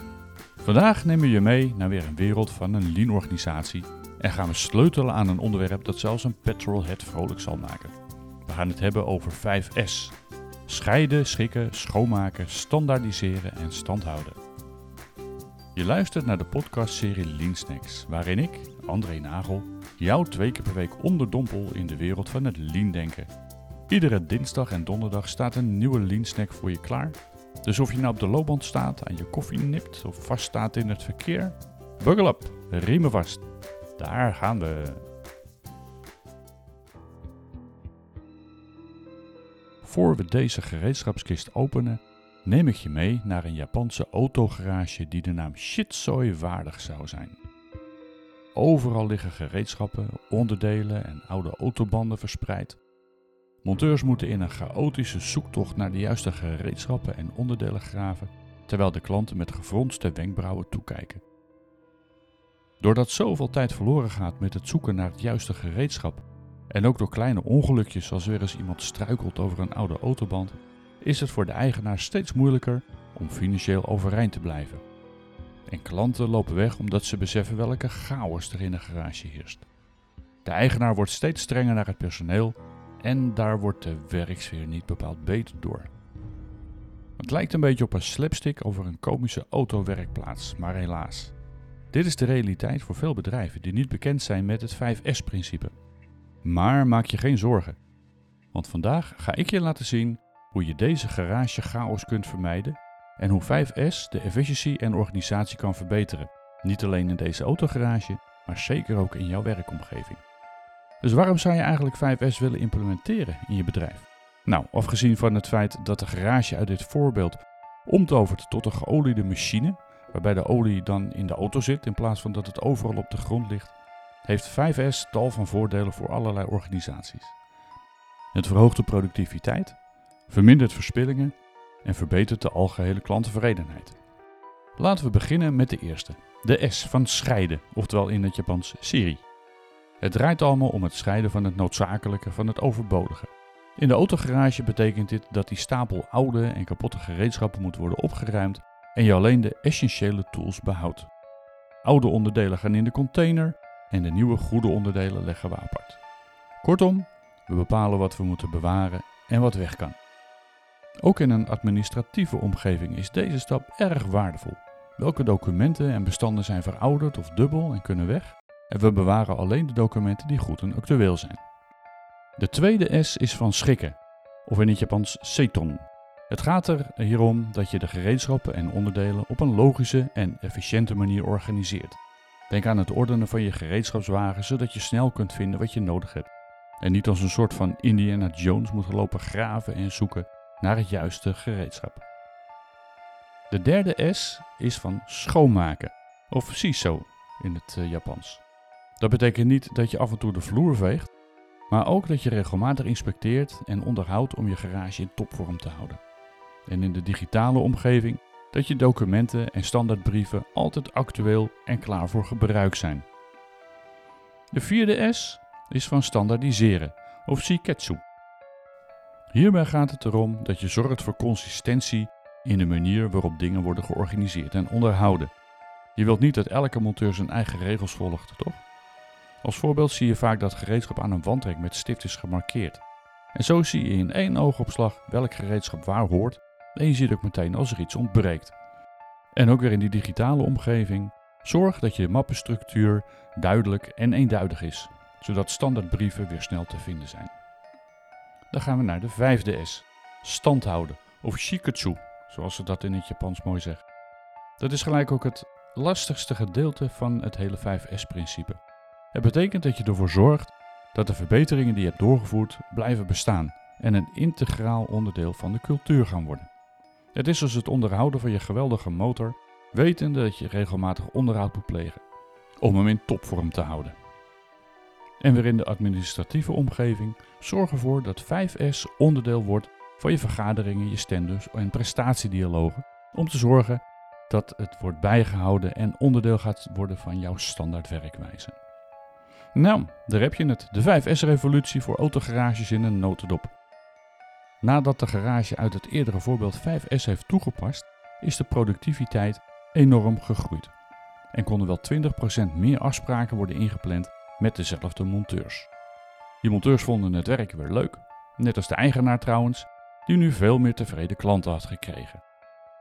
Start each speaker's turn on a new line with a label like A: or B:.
A: Vandaag nemen we je mee naar weer een wereld van een Lean organisatie en gaan we sleutelen aan een onderwerp dat zelfs een petrolhead vrolijk zal maken. We gaan het hebben over 5S. Scheiden, schikken, schoonmaken, standaardiseren en standhouden. Je luistert naar de podcastserie Lean Snacks, waarin ik, André Nagel, jou twee keer per week onderdompel in de wereld van het lean denken. Iedere dinsdag en donderdag staat een nieuwe lean snack voor je klaar. Dus of je nou op de loopband staat, aan je koffie nipt of vast staat in het verkeer, buckle up, riemen vast. Daar gaan we. Voor we deze gereedschapskist openen, neem ik je mee naar een Japanse autogarage die de naam Shitsoi waardig zou zijn. Overal liggen gereedschappen, onderdelen en oude autobanden verspreid. Monteurs moeten in een chaotische zoektocht naar de juiste gereedschappen en onderdelen graven, terwijl de klanten met gefronste wenkbrauwen toekijken. Doordat zoveel tijd verloren gaat met het zoeken naar het juiste gereedschap, en ook door kleine ongelukjes zoals weer eens iemand struikelt over een oude autoband, is het voor de eigenaar steeds moeilijker om financieel overeind te blijven. En klanten lopen weg omdat ze beseffen welke chaos er in de garage heerst. De eigenaar wordt steeds strenger naar het personeel en daar wordt de werksfeer niet bepaald beter door. Het lijkt een beetje op een slapstick over een komische autowerkplaats, maar helaas. Dit is de realiteit voor veel bedrijven die niet bekend zijn met het 5S-principe. Maar maak je geen zorgen, want vandaag ga ik je laten zien hoe je deze garage chaos kunt vermijden en hoe 5S de efficiëntie en organisatie kan verbeteren. Niet alleen in deze autogarage, maar zeker ook in jouw werkomgeving. Dus waarom zou je eigenlijk 5S willen implementeren in je bedrijf? Nou, afgezien van het feit dat de garage uit dit voorbeeld omtovert tot een geoliede machine, waarbij de olie dan in de auto zit in plaats van dat het overal op de grond ligt, heeft 5S tal van voordelen voor allerlei organisaties. Het verhoogt de productiviteit, vermindert verspillingen en verbetert de algehele klanttevredenheid. Laten we beginnen met de eerste, de S van scheiden, oftewel in het Japans serie. Het draait allemaal om het scheiden van het noodzakelijke van het overbodige. In de autogarage betekent dit dat die stapel oude en kapotte gereedschappen moet worden opgeruimd en je alleen de essentiële tools behoudt. Oude onderdelen gaan in de container en de nieuwe goede onderdelen leggen we apart. Kortom, we bepalen wat we moeten bewaren en wat weg kan. Ook in een administratieve omgeving is deze stap erg waardevol. Welke documenten en bestanden zijn verouderd of dubbel en kunnen weg? En we bewaren alleen de documenten die goed en actueel zijn. De tweede S is van schikken, of in het Japans seton. Het gaat er hierom dat je de gereedschappen en onderdelen op een logische en efficiënte manier organiseert. Denk aan het ordenen van je gereedschapswagen zodat je snel kunt vinden wat je nodig hebt. En niet als een soort van Indiana Jones moet lopen graven en zoeken naar het juiste gereedschap. De derde S is van schoonmaken, of shiso in het uh, Japans. Dat betekent niet dat je af en toe de vloer veegt, maar ook dat je regelmatig inspecteert en onderhoudt om je garage in topvorm te houden. En in de digitale omgeving dat je documenten en standaardbrieven altijd actueel en klaar voor gebruik zijn. De vierde S is van standaardiseren, of shiketsu. Hierbij gaat het erom dat je zorgt voor consistentie in de manier waarop dingen worden georganiseerd en onderhouden. Je wilt niet dat elke monteur zijn eigen regels volgt, toch? Als voorbeeld zie je vaak dat gereedschap aan een wandrek met stift is gemarkeerd. En zo zie je in één oogopslag welk gereedschap waar hoort en je ziet ook meteen als er iets ontbreekt. En ook weer in die digitale omgeving, zorg dat je mappenstructuur duidelijk en eenduidig is, zodat standaardbrieven weer snel te vinden zijn. Dan gaan we naar de vijfde S, standhouden of shiketsu, zoals ze dat in het Japans mooi zeggen. Dat is gelijk ook het lastigste gedeelte van het hele 5S-principe. Het betekent dat je ervoor zorgt dat de verbeteringen die je hebt doorgevoerd blijven bestaan en een integraal onderdeel van de cultuur gaan worden. Het is als het onderhouden van je geweldige motor, wetende dat je regelmatig onderhoud moet plegen, om hem in topvorm te houden. En weer in de administratieve omgeving, zorg ervoor dat 5S onderdeel wordt van je vergaderingen, je standards en prestatiedialogen, om te zorgen dat het wordt bijgehouden en onderdeel gaat worden van jouw standaard werkwijze. Nou, daar heb je het. De 5S-revolutie voor autogarages in een notendop. Nadat de garage uit het eerdere voorbeeld 5S heeft toegepast, is de productiviteit enorm gegroeid. En konden wel 20% meer afspraken worden ingepland met dezelfde monteurs. Die monteurs vonden het werk weer leuk, net als de eigenaar trouwens, die nu veel meer tevreden klanten had gekregen.